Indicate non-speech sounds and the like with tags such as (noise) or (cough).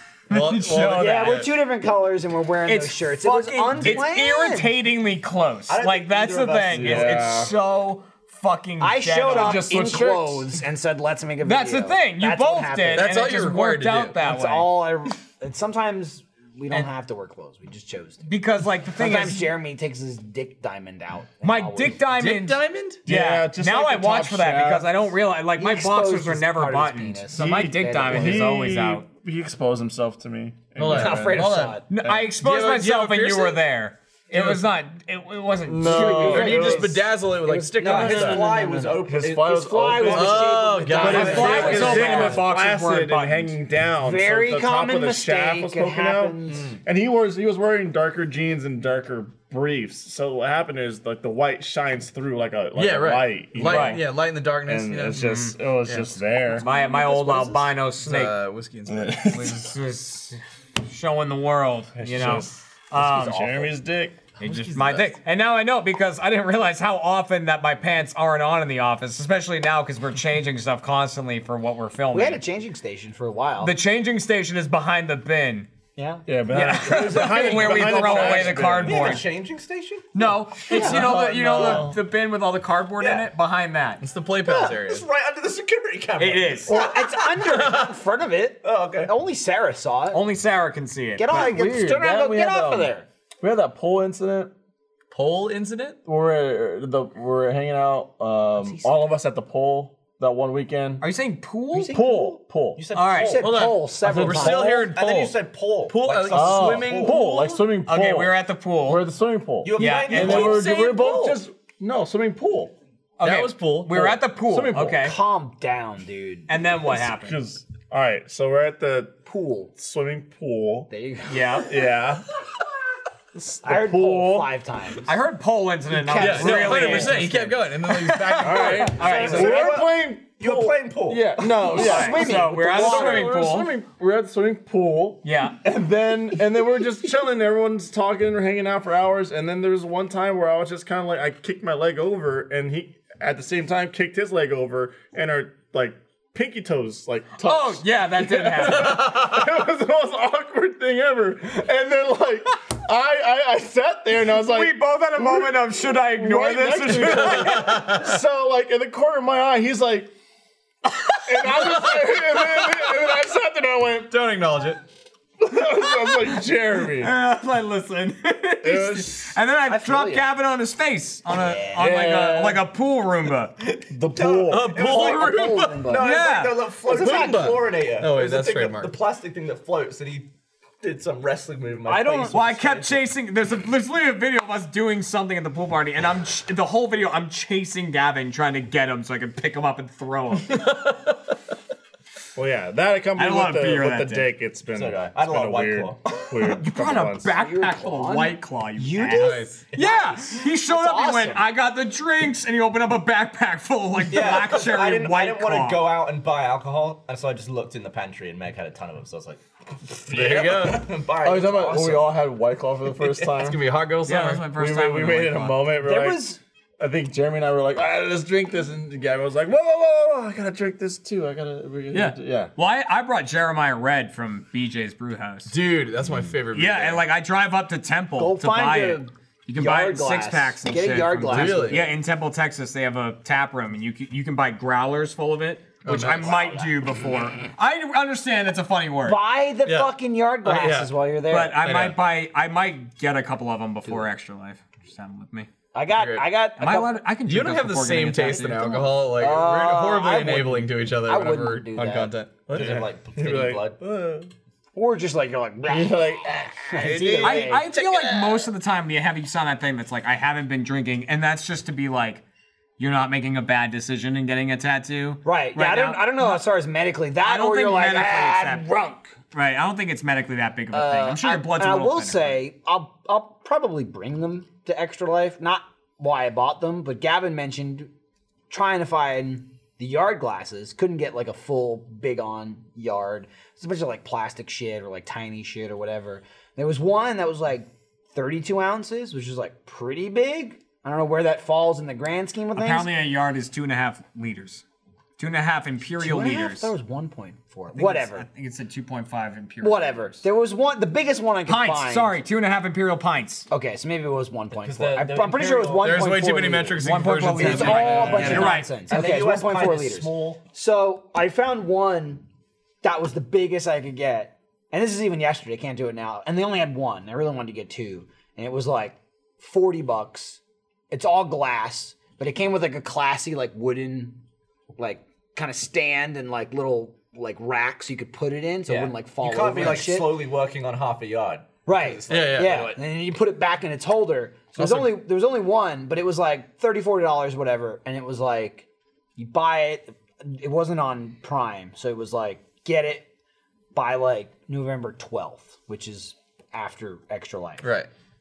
Well, And show yeah, that. we're two different colors and we're wearing It's those shirts. it was fucking- unplanned. It's irritatingly close. I don't Like think that's either the of us thing. knew It's, that. it's so fucking. I showed ghetto. up Just in looks- clothes and said, "Let's make a video." That's the thing. You That's what both happened. did, That's and all it you're just required worked to do. out that That's way. all I. And sometimes we don't have to wear clothes. We just chose to. Because like the thing sometimes is, Jeremy takes his dick diamond out. (laughs) my dick diamond. diamond. Yeah. Yeah, just now like I the watch top for that shaft. because I don't realize. Like He my boxers exposed were his never part of his buttoned, penis. so my He- dick diamond is always out. He exposed himself to me. Hold on, Yeah. hold on. No, I exposed Do you have a- do you have myself a and you were piercing? there. It was not. It, it wasn't. No, shooting. Or do you just bedazzle it with, like, sticker on it? No, no, no, no. His fly was open. Oh, got it. His fly was open. and His his boxes boxes weren't and buttoned. hanging down. Very so the common top of the Shaft was mistake. It poking out. Mm. happens. And he was he was wearing darker jeans and darker briefs. So what happened is like the white shines through like a like yeah, a right. light. you light, know? Yeah, light in the darkness. And you know. it's just it was Yeah. just there. My my old albino snake Uh, whiskey and was, was showing the world, It's you know. just- it's Jeremy's dick. It's just my dick, and now I know because I didn't realize how often that my pants aren't on in the office, especially now because we're changing stuff constantly for what we're filming. We had a changing station for a while. The changing station is behind the bin. yeah. Yeah, Yeah, (laughs) where we throw away the cardboard. changing station? No, it's you know the you know No. the, the bin with all the cardboard in it behind that. It's the play pals area. It's right under the security camera. It is. Well, it's (laughs) under it, not in front of it. Oh, okay. Only Sarah saw it. Only Sarah can see it. Get on, That's get, weird. turn around, That go, we get had, off um, of there. We had that pole incident. Pole incident? Where the we're hanging out, um, all of us at the pole that one weekend. Are you saying pool? pool, pool. You said All right. pole. Hold on. pole I several We're times. still here in And then you pole. said pole. Pool, Like uh, like some- Oh, swimming pool. pool? like swimming pool. Okay, we were at the pool. We're at the swimming pool. You Yeah, applied- you and and then keep we're, saying we're both pole. just no swimming pool. Okay, That was pool. We were at the pool. Swimming pool. Okay, Calm down, dude. and then what happened? Because all right, so we're at the pool, swimming pool. There you go. Yeah, Yeah, (laughs) I heard pool. pole five times. I heard pole incident. and I Yeah, was (laughs) no, really 100%. He kept going, and then he was back. All right. All right, so, we're playing. You were playing pool. Yeah, no, yeah. Swimming. so we're at the Water. swimming We're at pool. swimming- We're at the swimming pool. Yeah. And then and then we're just chilling. Everyone's talking or hanging out for hours. And then there was one time where I was just kind of like I kicked my leg over, and he at the same time kicked his leg over, and our like pinky toes like touched. Oh yeah, that did happen. it was the most awkward thing ever. And then like I I, I sat there and I was like we both had a moment of should I ignore right this? next to each (laughs) other. so like in the corner of my eye, he's like. and I was like, and then, and then I sat there and I went, Don't (laughs) acknowledge it. I was like, (laughs) Jeremy. I'm like, listen. It was- (laughs) and then I, feel dropped ya. Gavin on his face on a on Yeah. like a like a pool Roomba. the pool. Like a pool room, No, but- Yeah. yeah. it's like the little floating It's not- chlorinator. Oh, No, Oh, wait, It was the that's thing that- trademark. The plastic thing that floats, and he did some wrestling move. in My I face don't. Well, I was kept chasing. There's a there's literally a video of us doing something at the pool party, and I'm ch- the whole video. I'm chasing Gavin, trying to get him so I can pick him up and throw him. Well, yeah, that I accompanied had a lot with of the, beer with that the day. dick. It's been, So did I. it's I had a been lot a of White weird, Claw. (laughs) weird. You Brought a backpack full of White Claw. You, You ass. (laughs) did? Yeah, he showed That's up. He went. awesome. I got the drinks, and he opened up a backpack full of like Yeah, black cherry (laughs) I and didn't, White I didn't Claw. want to go out and buy alcohol, and so I just looked in the pantry, and Meg had a ton of them. So I was like, (laughs) There you go. buy Oh, you're it. talking about Awesome. when we all had White Claw for the first time? It's gonna be a hot girl summer. Yeah, that was my we first made- time. we with a made White it a Claw. moment. We're There like, was- I think Jeremy and I were like, ah, let's drink this. And Gavin was like, whoa, whoa, whoa, whoa, I gotta drink this too. I gotta. we gotta Yeah, do-" yeah. Well, I, I brought Jeremiah Red from BJ's Brewhouse. Dude, that's my favorite. Yeah, beer. and like I drive up to Temple Go to find buy a it. You can buy it yard in six glass. packs and Get a shit yard from glass. Really? Yeah, in Temple, Texas, they have a tap room, and you can, you can buy growlers full of it, Oh, which I nice. might do before. I understand it's a funny word, Buy the Yeah. fucking yard Uh, yeah. glasses while you're there. but I Yeah. might buy I might get a couple of them before Extra Life. Just have them with me. I got, Great. I got. Am a I couple- allowed? to- I can. You drink don't those have the before same getting attacked. taste in alcohol. Like we're Uh, I horribly wouldn't- enabling to each other I whenever wouldn't do on that. content. Does it (laughs) have like You'd be thingy blood? like, "Uh." Or just like you're like, You're (laughs) like, it's I, either way. I feel like most of the time you have you sound that thing that's like I haven't been drinking, and that's just to be like you're not making a bad decision and getting a tattoo. right. Yeah, I don't, now. I don't know as far as medically that, I don't or think you're like, medically ah, it's I'm that- drunk. Right. I don't think it's medically that big of a thing. I'm sure your Uh, I- blood's. and a I little will thinner. say, I'll I'll probably bring them to Extra Life. Not why I bought them, but Gavin mentioned trying to find the yard glasses. Couldn't get like a full big on yard. It's a bunch of like plastic shit or like tiny shit or whatever. There was one that was like 32 ounces, which is like pretty big. I don't know where that falls in the grand scheme of things. apparently a yard is two and a half liters, two and a half imperial Two and a half? liters. There was 1.4. I think it's- Whatever. I think it's a two point five imperial. Whatever. There was one. The biggest one I could Pints. find. Sorry, two and a half imperial pints. Okay, so maybe it was 1.4. the- I- the I'm pretty sure it was 1.4. There's way too many liters. metrics One and point four conversions. liters. It's happening all right now. a bunch Yeah. of You're right. nonsense. And Okay, the it's US 1.4 pint is liters. small. So I found one that was the biggest I could get, and this is even yesterday. Can't do it now. And they only had one. I really wanted to get two, and it was like forty bucks. It's all glass, but it came with like a classy, like wooden, like kind of stand and like little like rack so you could put it in, so it Yeah. wouldn't like fall You can't over be and like shit. slowly working on half a yard. Right. It's like, Yeah, yeah, I know it. And then you put it back in its holder. So there's Also- only there was only one, but it was like 30 dollars, whatever. And it was like you buy it. It wasn't on Prime, so it was like get it by like November 12th, which is after Extra Life. Right.